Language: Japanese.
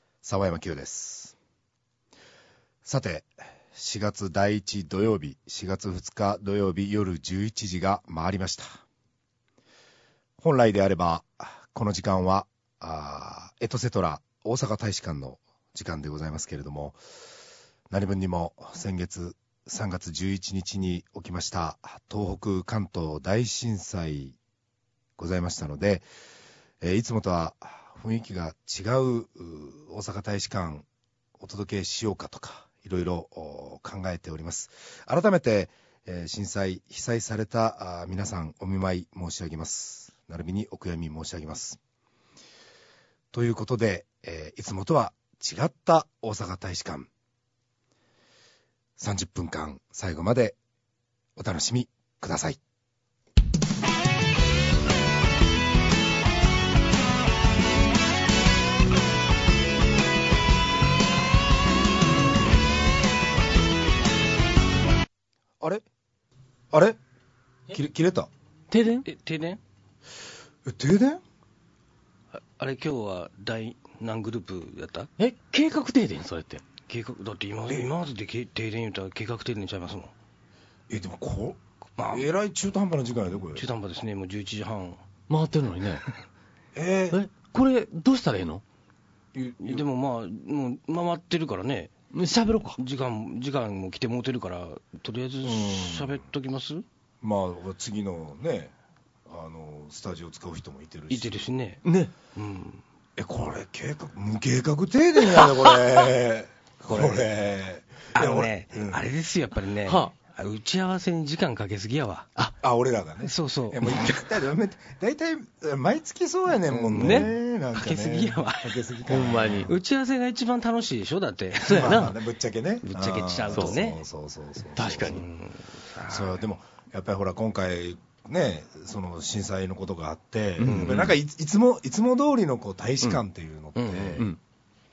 沢山清ですさて4月第1土曜日4月2日土曜日夜11時が回りました本来であればこの時間はあーエトセトラ大阪大使館の時間でございますけれども何分にも先月3月11日に起きました東北関東大震災ございましたので、えーいつもとは雰囲気が違ううー大阪大使館お届けしようかとかいろいろお考えております改めて、えー震災被災されたあー皆さんお見舞い申し上げます並びにお悔やみ申し上げますということで、えーいつもとは違った大阪大使館30分間最後までお楽しみください。あれあれ切れ切れた停電え、停電え停電ああれ、今日は第何グループやったえ、計画停電それって。計画、だって今今まででけ停電言うたら計画停電ちゃいますもん。えでもこまあ、えらい中途半端な時間やでこれ中途半端ですね、もう11時半。回ってるのにね。えーえ、これ、どうしたらいいのゆゆでもまあ、もう回ってるからね、喋ろうか。時間時間も来てもうてるから、とりあえず喋っときますまあ次のねあのスタジオ使う人もいてるしいてるしね。ね。うん。えこれ計画無計画停電やねこ れこれあいやの俺ね、うんあれですよ、やっぱりね、はあ打ち合わせに時間かけすぎやわ。あ、あ俺らがねそうそういやもう一回だめ大体毎月そうやねんもんねねなんかねかけすぎやわかけすぎかほなんまに。打ち合わせが一番楽しいでしょ、だって。そうやまあまあなね。ぶっちゃけねぶっちゃけちゃうとねんそうそうそうそう確かうにんそうでもやっぱりほら今回ねその震災のことがあって、うんうんやっぱりなんかいついつもいつも通りのこう大使館っていうのって、うんうんうん。